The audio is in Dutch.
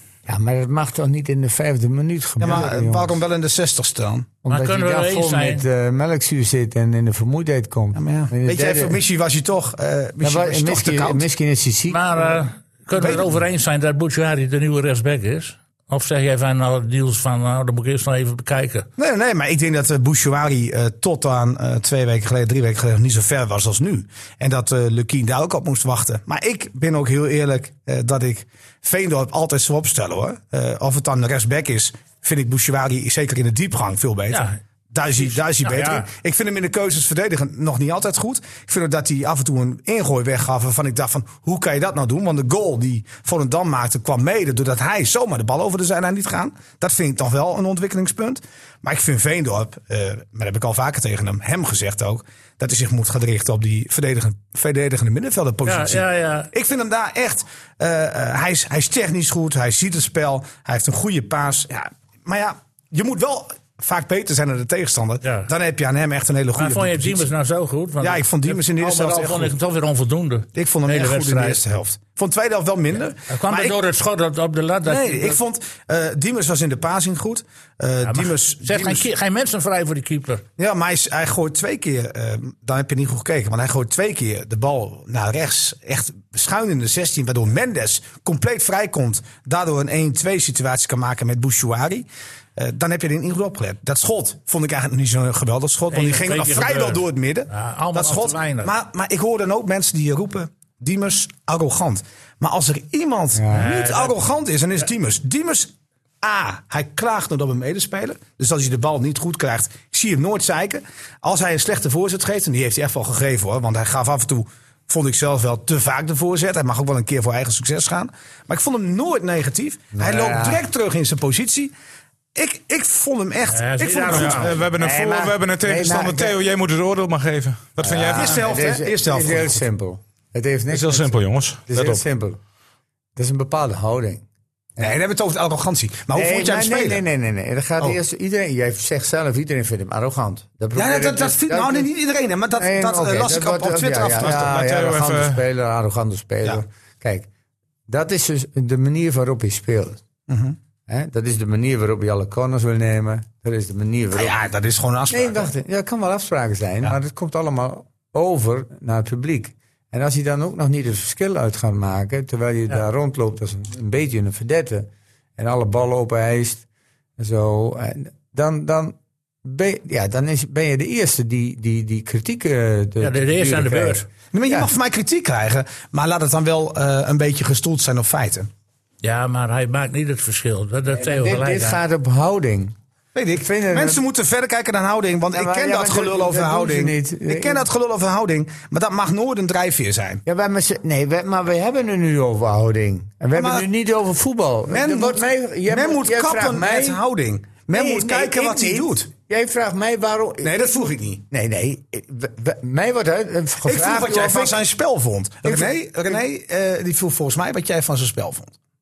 ja, maar dat mag toch niet in de vijfde minuut Ja, gebeuren, maar eh, jongens? waarom wel in de 60 staan? Omdat kunnen je we daar wel eens vol zijn? met eh, melkzuur zit en in de vermoeidheid komt. In de Weet je, derde- even, misschien was je toch, eh Ja, misschien maar- was je toch te misschien, koud. misschien is hij ziek. Maar eh, kunnen we weet het over eens zijn dat Bouchard de nieuwe rechtsback is? Of zeg jij van nou, deals van nou, dat moet ik eerst nog even bekijken. Nee, nee, maar ik denk dat eh Bouchouari eh, tot aan eh, twee weken geleden, drie weken geleden, nog niet zo ver was als nu. En dat eh Lukien daar ook op moest wachten. Maar ik ben ook heel eerlijk eh, dat ik Veendorp altijd zo opstellen hoor. Eh, of het dan de rechtsback is, vind ik Bouchouari zeker in de diepgang veel beter. Ja. Daar is hij, daar is hij Ja, beter Nou ja. in. Ik vind hem in de keuzes verdedigend nog niet altijd goed. Ik vind ook dat hij af en toe een ingooi weggaf waarvan ik dacht van hoe kan je dat nou doen? Want de goal die Volendam maakte kwam mede doordat hij zomaar de bal over de zijlijn liet gaan. Dat vind ik toch wel een ontwikkelingspunt. Maar ik vind Veendorp, eh, maar dat heb ik al vaker tegen hem, hem gezegd ook, dat hij zich moet gaan richten op die verdedigende, verdedigende Ja, middenvelderpositie. ja, ja. Ik vind hem daar echt. eh, eh, hij, is, hij is technisch goed. Hij ziet het spel. Hij heeft een goede paas. Ja, maar ja, je moet wel vaak beter zijn dan de tegenstander. Ja. Dan heb je aan hem echt een hele goede. Maar vond je positie. Diemers nou zo goed? Want Ja, ik vond Diemers in de eerste al met helft al echt vond ik hem toch weer onvoldoende. Ik vond hem De echt hele goed in de wedstrijd. eerste helft. Vond de tweede helft wel minder. Hij kwam Maar er ik- door het schot op, op de lat. Dat, Nee, ik vond eh Diemers was in de passing goed. Eh, Diemers, Zet geen, Diemers- ki- geen mensen vrij voor die keeper. ja, maar hij, is- hij gooit twee keer. eh, dan heb je niet goed gekeken. Want hij gooit twee keer de bal naar rechts. Echt schuin in de 16. Waardoor Mendes compleet vrijkomt. Daardoor een 1-2 situatie kan maken met Bouchouari. Eh, dan heb je er niet goed opgelet. Dat schot vond ik eigenlijk niet zo'n geweldig schot. Want Eén die of ging twee nog keer vrijwel gebeurd. door het midden. Ja, allemaal dat te schot. weinig. Maar, Ah, maar ik hoor dan ook mensen die roepen. Diemers, arrogant. Maar als er iemand niet arrogant is, dan is Diemers. Diemers A, hij klaagt nooit op een medespeler. Dus als hij de bal niet goed krijgt, ik zie hem nooit zeiken. Als hij een slechte voorzet geeft, en die heeft hij echt wel gegeven hoor. Want hij gaf af en toe, vond ik zelf wel te vaak de voorzet. Hij mag ook wel een keer voor eigen succes gaan. Maar ik vond hem nooit negatief. hij loopt direct terug in zijn positie. Ik, ik vond hem echt. Ja, zie ik vond hem daarom. goed. Ja, eh, we hebben een, Nee, voor, maar- we hebben een nee, tegenstander. maar- Theo, jij moet het oordeel maar geven. Wat vind jij? Het Eerste helft, Het is- hè? Eerste helft. Het is vond heel ik goed. simpel. Het heeft is niks heel met- simpel, jongens. Het is Let heel op. simpel. Het is een bepaalde houding. Nee, dan hebben we het over de arrogantie. Maar hoe nee, Oh, vond jij hem maar nee, spelen? nee, nee, nee, nee. Dat gaat Oh. eerst iedereen. Jij zegt zelf, iedereen vindt hem arrogant. Ja, dat, dat, dat, nou, nee, niet iedereen, hè, maar dat, dus Nee, dat eh, oké, las ik op, wordt- op Twitter ja, af en toe. Ja, ja, Laat ja, Theo arrogante even- speler, arrogante speler. eh, Ja. Kijk, dat is dus de manier waarop hij speelt. Mhm. Hè, dat is de manier waarop hij alle corners wil nemen. Dat is de manier waarop... Nou Ja, dat is gewoon een afspraak. nee, wacht. Ja, het kan wel afspraken zijn, maar dat komt allemaal over naar het publiek. En als hij dan ook nog niet het verschil uit gaat maken... terwijl je daar rondloopt als een, een beetje een verdette... en alle ballen opeist en zo... En dan... dan ben je, ja, dan is, ben je de eerste die, die, die kritiek... eh, te- Ja, de, te de eerste aan de duren krijgt. beurt. Nee, maar je Ja. mag van mij kritiek krijgen, maar laat het dan wel eh, een beetje gestoeld zijn op feiten. Ja, maar hij maakt niet het verschil. Dat, dat Theo Dit, gelijk dit aan. gaat op houding. Weet ik. vind het- Mensen moeten verder kijken dan houding, want Ja, ik maar- ken ja, dat maar dat- gelul dat over doen ze houding. niet. Ik ken dat gelul over houding, maar dat mag nooit een drijfveer zijn. Ja, wij met z'n- nee, wij- maar we hebben het nu over houding. En we hebben maar- het nu niet over voetbal. Er Men wordt moet, mij- jij men moet jij vraagt kappen mij- met houding. Men Nee, moet nee, kijken ik wat hij niet. doet. Jij vraagt mij waarom... Nee, dat vroeg ik niet. Nee, nee. ik- we- we- mij wordt uit, eh, Ik vroeg gevraagd... wat jij of van ik- zijn spel vond. Ik- René, René eh, die vroeg volgens mij wat jij van zijn spel vond.